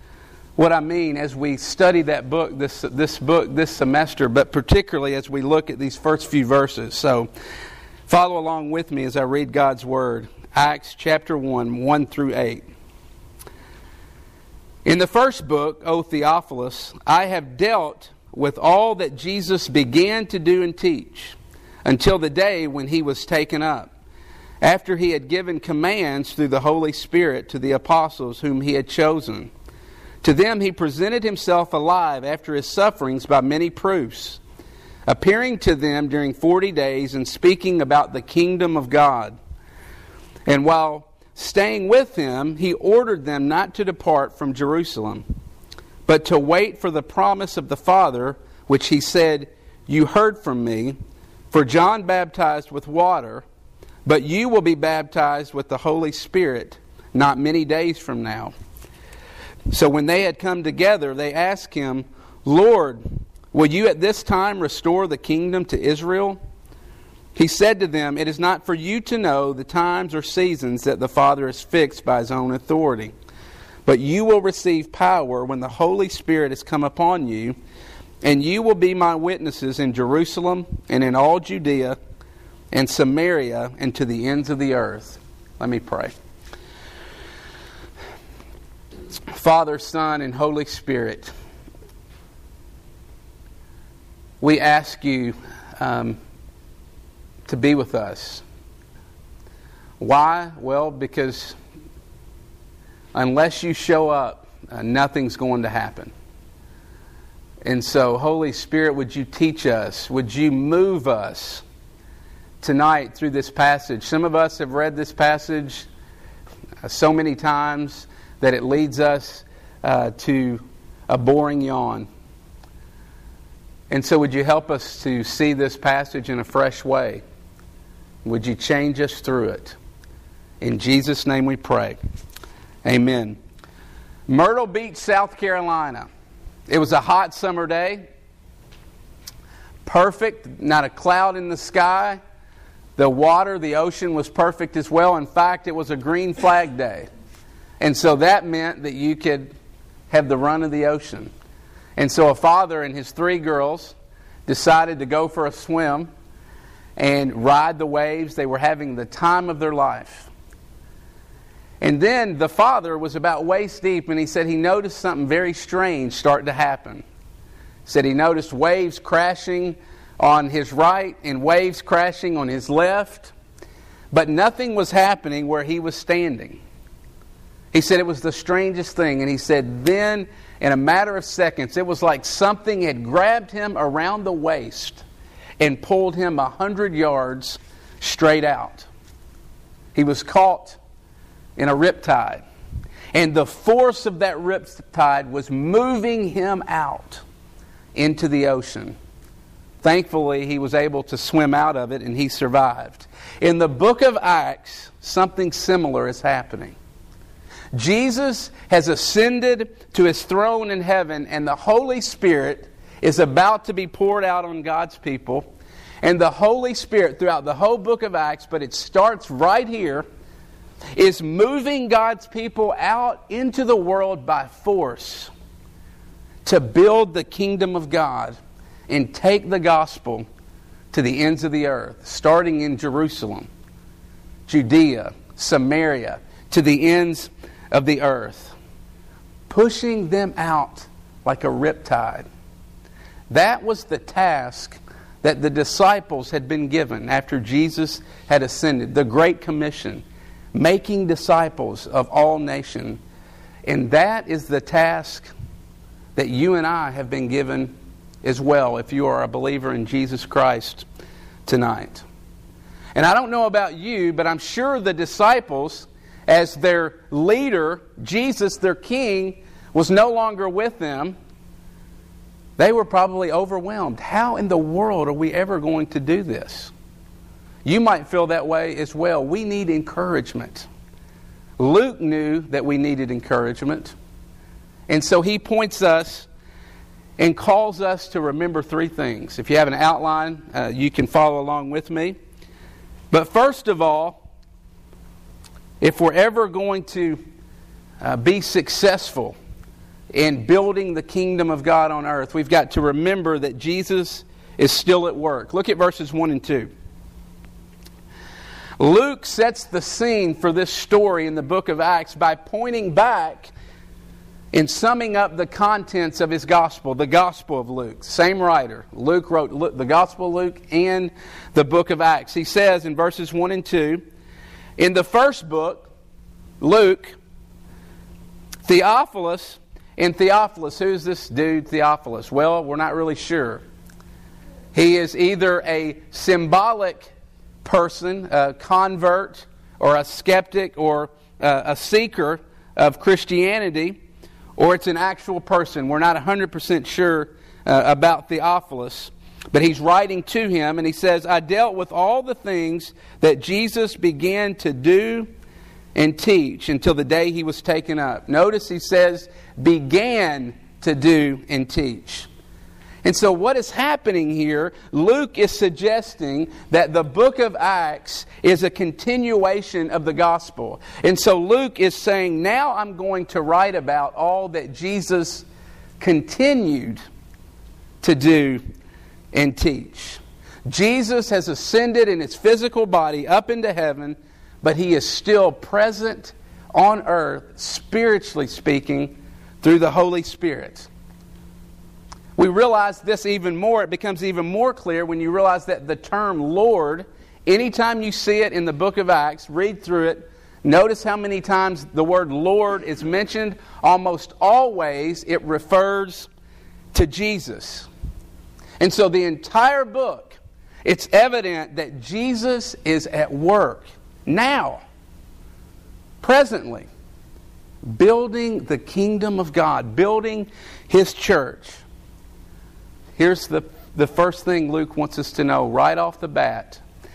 what I mean as we study that book, this, this book, this semester, but particularly as we look at these first few verses. So follow along with me as I read God's Word. Acts chapter 1, 1 through 8. In the first book, O Theophilus, I have dealt with all that Jesus began to do and teach until the day when he was taken up, after he had given commands through the Holy Spirit to the apostles whom he had chosen. To them he presented himself alive after his sufferings by many proofs, appearing to them during forty days and speaking about the kingdom of God. And while staying with him, he ordered them not to depart from Jerusalem, but to wait for the promise of the Father, which he said, You heard from me. For John baptized with water, but you will be baptized with the Holy Spirit not many days from now. So when they had come together, they asked him, Lord, will you at this time restore the kingdom to Israel? He said to them, It is not for you to know the times or seasons that the Father has fixed by his own authority, but you will receive power when the Holy Spirit has come upon you and you will be my witnesses in Jerusalem and in all Judea and Samaria and to the ends of the earth. Let me pray. Father, Son, and Holy Spirit, we ask you um, to be with us. Why? Well, because unless you show up, uh, nothing's going to happen. And so, Holy Spirit, would you teach us? Would you move us tonight through this passage? Some of us have read this passage uh, so many times that it leads us uh, to a boring yawn. And so, would you help us to see this passage in a fresh way? Would you change us through it? In Jesus' name we pray. Amen. Myrtle Beach, South Carolina. It was a hot summer day. Perfect, not a cloud in the sky. The water, the ocean was perfect as well. In fact, it was a green flag day. And so that meant that you could have the run of the ocean. And so a father and his three girls decided to go for a swim and ride the waves. They were having the time of their life. And then the father was about waist deep, and he said he noticed something very strange start to happen. He said he noticed waves crashing on his right and waves crashing on his left, but nothing was happening where he was standing. He said it was the strangest thing, and he said then, in a matter of seconds, it was like something had grabbed him around the waist and pulled him a hundred yards straight out. He was caught in a riptide. And the force of that riptide was moving him out into the ocean. Thankfully, he was able to swim out of it and he survived. In the book of Acts, something similar is happening. Jesus has ascended to his throne in heaven, and the Holy Spirit is about to be poured out on God's people. And the Holy Spirit, throughout the whole book of Acts, but it starts right here is moving God's people out into the world by force to build the kingdom of God and take the gospel to the ends of the earth, starting in Jerusalem, Judea, Samaria, to the ends of the earth, pushing them out like a riptide. That was the task that the disciples had been given after Jesus had ascended, the Great Commission making disciples of all nations. And that is the task that you and I have been given as well if you are a believer in Jesus Christ tonight. And I don't know about you, but I'm sure the disciples, as their leader, Jesus, their king, was no longer with them, they were probably overwhelmed. How in the world are we ever going to do this? You might feel that way as well. We need encouragement. Luke knew that we needed encouragement. And so he points us and calls us to remember three things. If you have an outline, uh, you can follow along with me. But first of all, if we're ever going to uh, be successful in building the kingdom of God on earth, we've got to remember that Jesus is still at work. Look at verses 1 and 2. Luke sets the scene for this story in the book of Acts by pointing back and summing up the contents of his gospel, the Gospel of Luke. Same writer. Luke wrote the Gospel of Luke and the book of Acts. He says in verses 1 and 2 In the first book, Luke, Theophilus, and Theophilus, who's this dude, Theophilus? Well, we're not really sure. He is either a symbolic person, a convert, or a skeptic, or a seeker of Christianity, or it's an actual person. We're not 100% sure uh, about Theophilus. But he's writing to him, and he says, I dealt with all the things that Jesus began to do and teach until the day he was taken up. Notice he says, began to do and teach. And so, what is happening here, Luke is suggesting that the book of Acts is a continuation of the gospel. And so, Luke is saying, now I'm going to write about all that Jesus continued to do and teach. Jesus has ascended in his physical body up into heaven, but he is still present on earth, spiritually speaking, through the Holy Spirit. We realize this even more, it becomes even more clear when you realize that the term Lord, anytime you see it in the book of Acts, read through it, notice how many times the word Lord is mentioned. Almost always it refers to Jesus. And so the entire book, it's evident that Jesus is at work now, presently, building the kingdom of God, building his church. Here's the, the first thing Luke wants us to know right off the bat